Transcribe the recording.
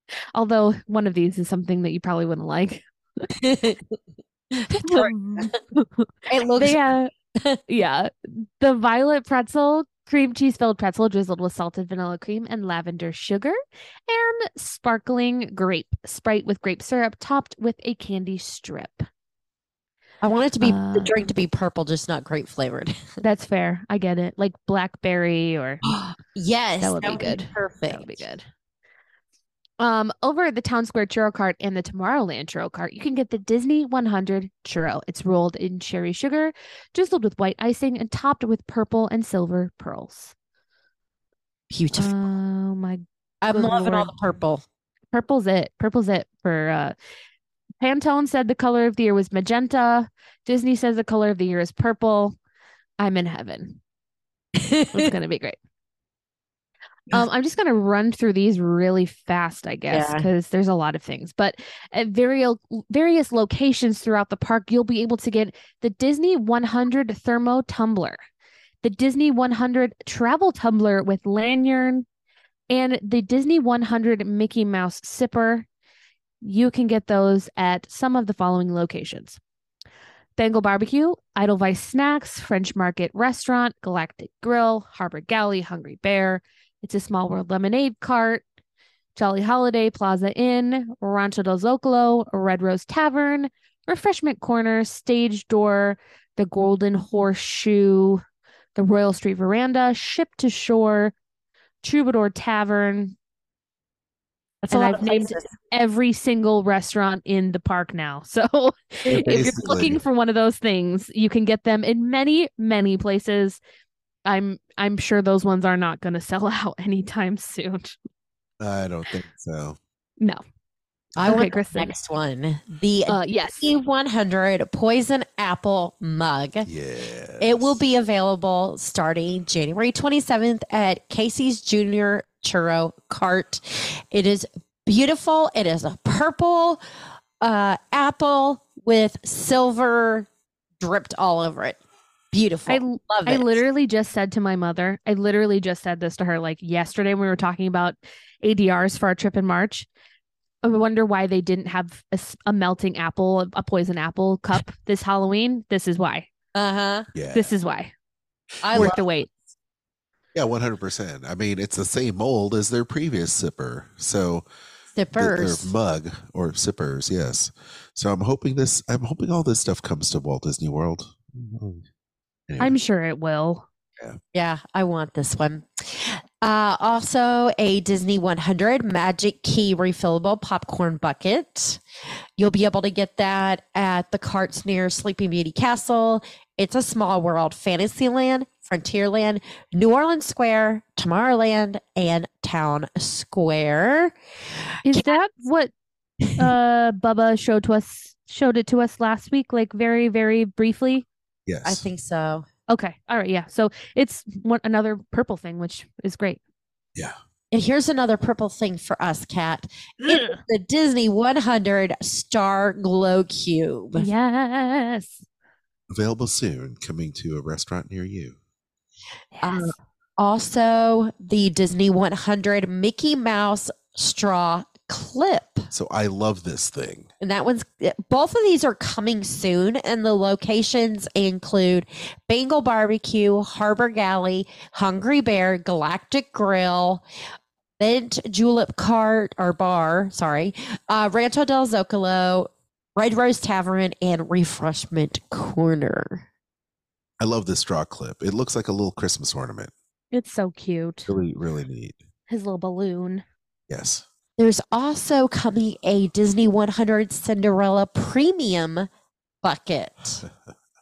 Although one of these is something that you probably wouldn't like. it looks They, uh, yeah, the violet pretzel, cream cheese filled pretzel drizzled with salted vanilla cream and lavender sugar, and sparkling grape sprite with grape syrup topped with a candy strip. I want it to be the Uh, drink to be purple, just not grape flavored. That's fair. I get it. Like blackberry or yes, That would be good. Perfect. that would be good. Um, over at the Town Square Churro Cart and the Tomorrowland Churro Cart, you can get the Disney 100 churro. It's rolled in cherry sugar, drizzled with white icing, and topped with purple and silver pearls. Beautiful. Oh my I'm loving all the purple. purple's it. Purple's it for uh Pantone said the color of the year was magenta. Disney says the color of the year is purple. I'm in heaven. It's gonna be great. Um, I'm just gonna run through these really fast, I guess, Yeah. because there's a lot of things. But at various various locations throughout the park, you'll be able to get the Disney 100 thermo tumbler, the Disney 100 travel tumbler with lanyard, and the Disney 100 Mickey Mouse sipper. You can get those at some of the following locations. Bengal Barbecue, Edelweiss Snacks, French Market Restaurant, Galactic Grill, Harbor Galley, Hungry Bear, It's a Small World Lemonade Cart, Jolly Holiday Plaza Inn, Rancho del Zocalo, Red Rose Tavern, Refreshment Corner, Stage Door, the Golden Horseshoe, the Royal Street Veranda, Ship to Shore, Troubadour Tavern, That's and I've named every single restaurant in the park now. So if you're looking for one of those things, you can get them in many, many places. I'm I'm sure those ones are not going to sell out anytime soon. I don't think so. No. I Okay, want the next one. The Uh yes. E100 Poison Apple Mug. Yeah. It will be available starting January 27th at Casey's Junior Churro Cart. It is beautiful. It is a purple uh, apple with silver dripped all over it. Beautiful. I Love it. I literally just said to my mother, I literally just said this to her like yesterday when we were talking about ADRs for our trip in March. I wonder why they didn't have a melting apple, a poison apple cup this Halloween. This is why. Uh huh. Yeah. This is why. I Worth love the wait. yeah, 100%. I mean, it's the same mold as their previous sipper. So th- their mug or sippers, yes. So I'm hoping this I'm hoping all this stuff comes to Walt Disney World. Anyway. I'm sure it will. Yeah, I want this one. Uh, also, a Disney 100 Magic Key refillable popcorn bucket. You'll be able to get that at the carts near Sleeping Beauty Castle. It's a small world Fantasyland, Frontierland, New Orleans Square, Tomorrowland, and Town Square. Is that what uh Bubba showed to us showed it to us last week like very very briefly? Yes. I think so. Okay. All right, yeah. So it's one another purple thing which is great. yeah. And here's another purple thing for us, Kat. It's the Disney 100 Star Glow Cube. Yes. Available soon, coming to a restaurant near you. Uh, Yes. also, the Disney 100 Mickey Mouse straw clip. So I love this thing. And that one's both of these are coming soon, and the locations include Bengal Barbecue, Harbor Galley, Hungry Bear, Galactic Grill, Mint Julep Cart or Bar, sorry, uh, Rancho del Zocalo, Red Rose Tavern, and Refreshment Corner. I love this straw clip. It looks like a little Christmas ornament. It's so cute. Really, really neat. His little balloon. Yes. There's also coming a Disney 100 Cinderella Premium bucket